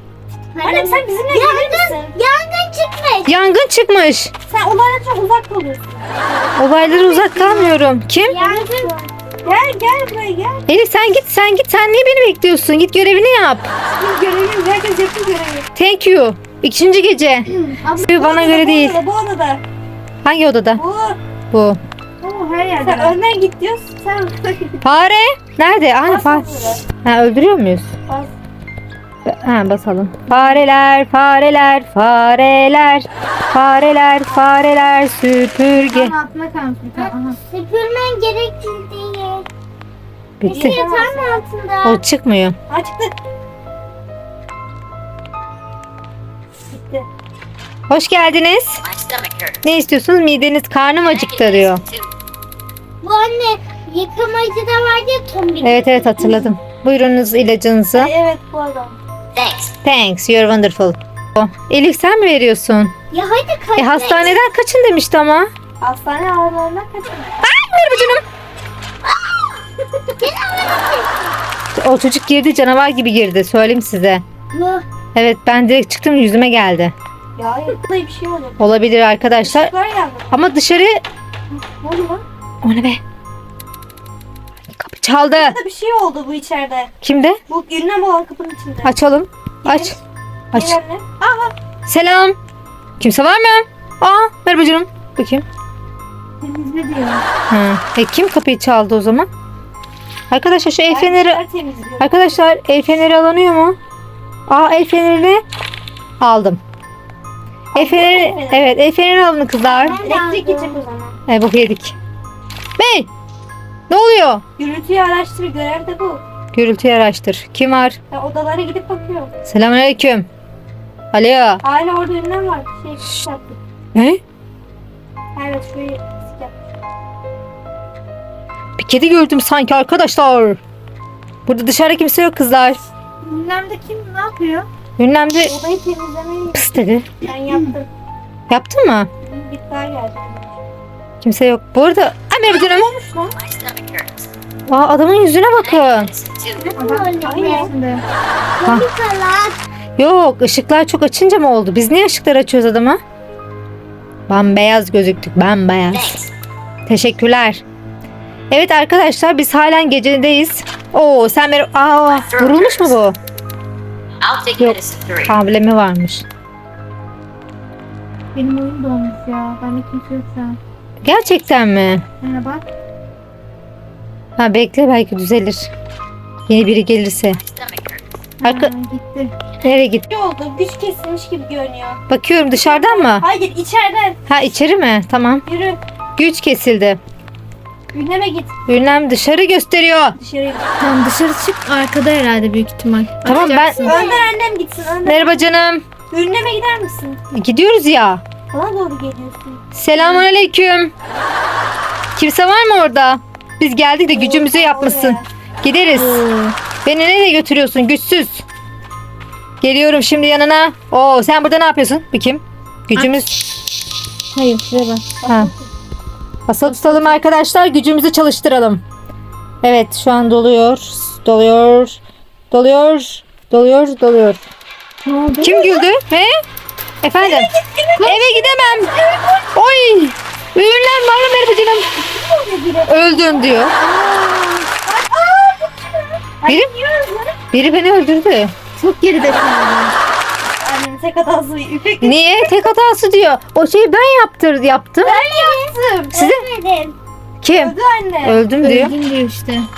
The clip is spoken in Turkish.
Annem sen bizimle gelir misin? Yangın çıkmış. Yangın çıkmış. Sen olaylara çok uzak kalıyorsun. Olaylara uzak kalmıyorum. Kim? Yangın. Gel gel buraya gel. Elif sen git sen git. Sen niye beni bekliyorsun? Git görevini yap. Biz görevimiz. Herkes yapıyor görevi. Thank you. İkinci gece. Abla, Bana göre değil. Bu odada, bu odada. Hangi odada? Bu. Bu. Oo, her yerde. Sen önden git diyorsun. Sen Fare. Nerede? Bas fare. Ha öldürüyor muyuz? Bas. Ha basalım. Fareler, fareler, fareler. Fareler, fareler, süpürge. Altına kalmış bir tane. Aha. Süpürmen gerekli değil. Bitti. Yatağın altında. O çıkmıyor. Bitti. Hoş geldiniz. Ne istiyorsunuz? Mideniz karnım acıktı diyor. Bu anne yıkamacı da var ya tombik. Evet evet hatırladım. Buyurunuz ilacınızı. Ay, evet bu adam. Thanks. Thanks, you're wonderful. O, Elif sen mi veriyorsun? Ya hadi kaç. E hastaneden kaçın demişti ama. Hastane ağırlarından kaçın. Merhaba canım. O çocuk girdi canavar gibi girdi söyleyeyim size. Evet ben direkt çıktım yüzüme geldi. Ya. Burada bir şey olur. Olabilir arkadaşlar. Ama dışarı... Ne oldu lan? O ne be? Çaldı. Burada bir şey oldu bu içeride. Kimde? Bu ünlem olan kapının içinde. Açalım. Aç. Aç. Gel anne. Aha. Selam. Kimse var mı? Aa merhaba canım. Bakayım. Temizle diyor. Ha. E, kim kapıyı çaldı o zaman? Arkadaşlar şu el feneri... Arkadaşlar el feneri alınıyor mu? Aa el fenerini aldım. El feneri, el feneri. evet el feneri alın kızlar. Elektrik gidecek o zaman. E bu yedik. Bey! Ne oluyor? Gürültüyü araştır. Görev de bu. Gürültüyü araştır. Kim var? Ya odalara gidip bakıyorum. Selamünaleyküm. Alo. Hala orada ünlem var. Şey pislik yaptı. Ne? Evet şurayı. Bir kedi gördüm sanki arkadaşlar. Burada dışarıda kimse yok kızlar. Ünlemde kim ne yapıyor? Ünlemde Odayı temizlemeyi pıs dedi. ben yaptım. Yaptın mı? Bir daha geldi. Kimse yok. Bu arada... Ay merhaba canım. olmuş lan? Aa, adamın yüzüne bakın. Yok ışıklar çok açınca mı oldu? Biz niye ışıkları açıyoruz adama? Bembeyaz gözüktük bembeyaz. Teşekkürler. Evet arkadaşlar biz halen gecedeyiz. Oo sen mer Aa vurulmuş mu bu? Yok. Problemi varmış. Benim oyun dolmuş ya. Bende kimse yok şu an. Gerçekten mi? Bak. Ha bekle belki düzelir. Yeni biri gelirse. Arka Ha, gitti. nereye git? Ne oldu? Güç kesilmiş gibi görünüyor. Bakıyorum dışarıdan mı? Hayır içeriden. Ha içeri mi? Tamam. Yürü. Güç kesildi. Ünleme git. Ünlem dışarı gösteriyor. Dışarıya git. Tamam dışarı çık. Arkada herhalde büyük ihtimal. Tamam, ben- Açacaksın. Önden annem gitsin. Önden. Merhaba canım. Ünleme gider misin? Gidiyoruz ya. Bana doğru geliyorsun. Selamünaleyküm. Kimse var mı orada? Biz geldik de gücümüzü yapmışsın. Gideriz. Beni nereye götürüyorsun güçsüz? Geliyorum şimdi yanına. Oo sen burada ne yapıyorsun? Bir kim? Gücümüz. Hayır şuraya bak. Ha. Basılı tutalım arkadaşlar. Gücümüzü çalıştıralım. Evet şu an doluyor. Doluyor. Doluyor. Doluyor. Doluyor. Kim güldü? He? Efendim? Eve gidemem. Oy. Ürünler var mı merhaba canım? Öldüm diyor. Biri, biri beni öldürdü. Çok geride kaldı. Annem tek hatası İpek. Niye? Tek hatası diyor. O şeyi ben yaptır yaptım. yaptım. Size Ölmedim. kim? Öldü anne. Öldüm diyor. Öldün diyor işte.